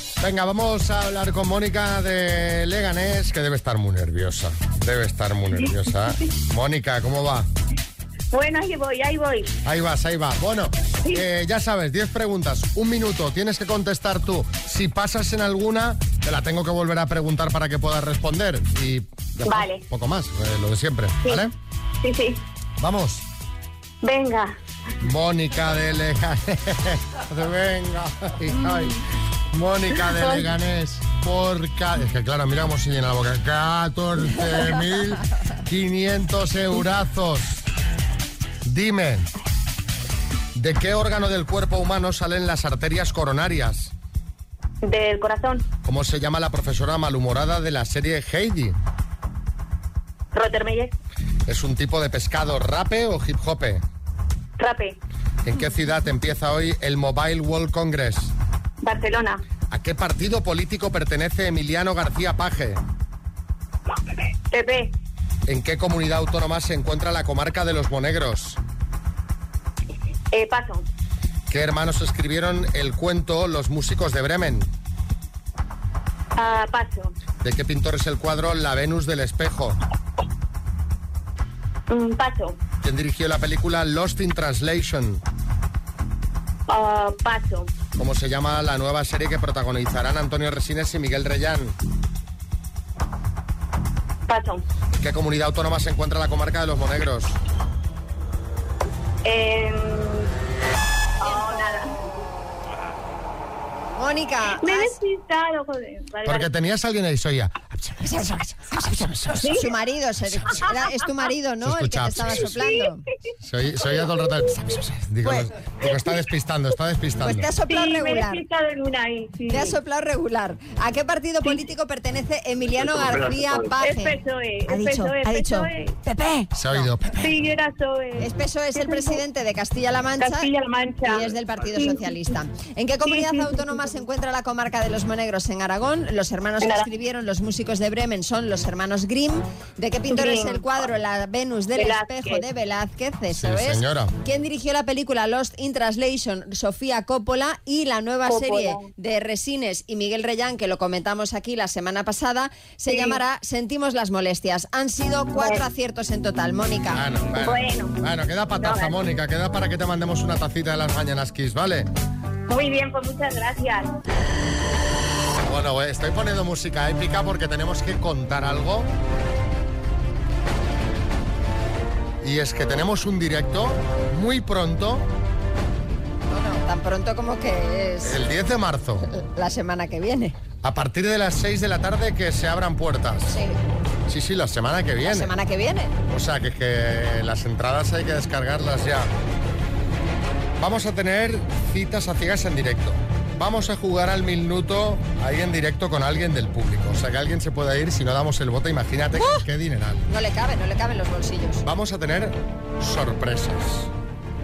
Venga, vamos a hablar con Mónica de Leganés, que debe estar muy nerviosa. Debe estar muy nerviosa. Mónica, ¿cómo va? Bueno, ahí voy, ahí voy. Ahí vas, ahí va. Bueno, eh, ya sabes, 10 preguntas, un minuto, tienes que contestar tú. Si pasas en alguna, te la tengo que volver a preguntar para que puedas responder. Y ya está, Vale. poco más, eh, lo de siempre, ¿vale? Sí, sí. Vamos, Venga. Mónica de Leganés. Venga, ay, ay. Mónica de Ay. Leganés. Por ca- Es que claro, mira cómo se llena la boca. 14.500 eurazos. Dime, ¿de qué órgano del cuerpo humano salen las arterias coronarias? Del corazón, ¿Cómo se llama la profesora malhumorada de la serie Heidi? Rottermeyer, ¿Es un tipo de pescado rape o hip hope? Rape, ¿En qué ciudad empieza hoy el Mobile World Congress? Barcelona, ¿A qué partido político pertenece Emiliano García Paje? PP, ¿En qué comunidad autónoma se encuentra la comarca de los Monegros? eh, Paso, ¿Qué hermanos escribieron el cuento Los músicos de Bremen? ah, Paso, ¿De qué pintor es el cuadro La Venus del Espejo? mm, Paso, ¿Quién dirigió la película Lost in Translation? ah, Paso, ¿Cómo se llama la nueva serie que protagonizarán Antonio Resines y Miguel Reyán? Paso, ¿En qué comunidad autónoma se encuentra la comarca de los Monegros? eh, oh, nada. Mónica. Me he despistado, joder. Vale, Porque vale. tenías a alguien ahí, soy ya. Su marido, se- era- es tu marido, ¿no? Se El que te escucha. estaba Sí. soplando. Pues Soy, soy ya todo el rato. Digo, digo, está despistando, está despistando. Pues te ha soplado Sí, me he regular. despistado en una ahí, sí. Te ha soplado regular. ¿A qué partido político pertenece Emiliano García Es Paje? PSOE, Ha E, es dicho, PSOE, ha es dicho. PSOE. Pepe. Se ha oído. Sí, era PSOE. Es PSOE, es el presidente de Castilla-La Mancha. Castilla-La Mancha. Y es del Partido Sí. Socialista. ¿En qué comunidad autónoma se encuentra la comarca de los Monegros? En Aragón. Los hermanos que En Ara- escribieron Los músicos de Bremen son los hermanos Grimm. ¿De qué pintor es Grimm. el cuadro La Venus del Velázquez. Espejo de Velázquez? Eso Sí, es. señora. ¿Quién dirigió la película Lost in Translation? Sofía Coppola y la nueva Coppola. serie de Resines y Miguel Reyán, que lo comentamos aquí la semana pasada, se Sí. llamará Sentimos las molestias. Han sido cuatro aciertos en total, Mónica. Bueno, bueno. Bueno. Ah, Bueno, queda para taza, Mónica, queda para que te mandemos una tacita de las mañanas Kiss, ¿vale? Muy bien, pues muchas gracias. Bueno, eh, estoy poniendo música épica porque tenemos que contar algo. Y es que tenemos un directo muy pronto, Bueno, tan pronto como que es el 10 de marzo, la semana que viene. a partir de las 6 de la tarde que se abran puertas. Sí, Sí, sí, la semana que la viene. semana que viene. O sea, que, que las entradas hay que descargarlas ya. Vamos a tener citas a ciegas en directo. Vamos a jugar al minuto ahí en directo con alguien del público. O sea, que alguien se pueda ir si no damos el bote. Imagínate qué- qué dineral. No le cabe, no le caben los bolsillos. Vamos a tener sorpresas.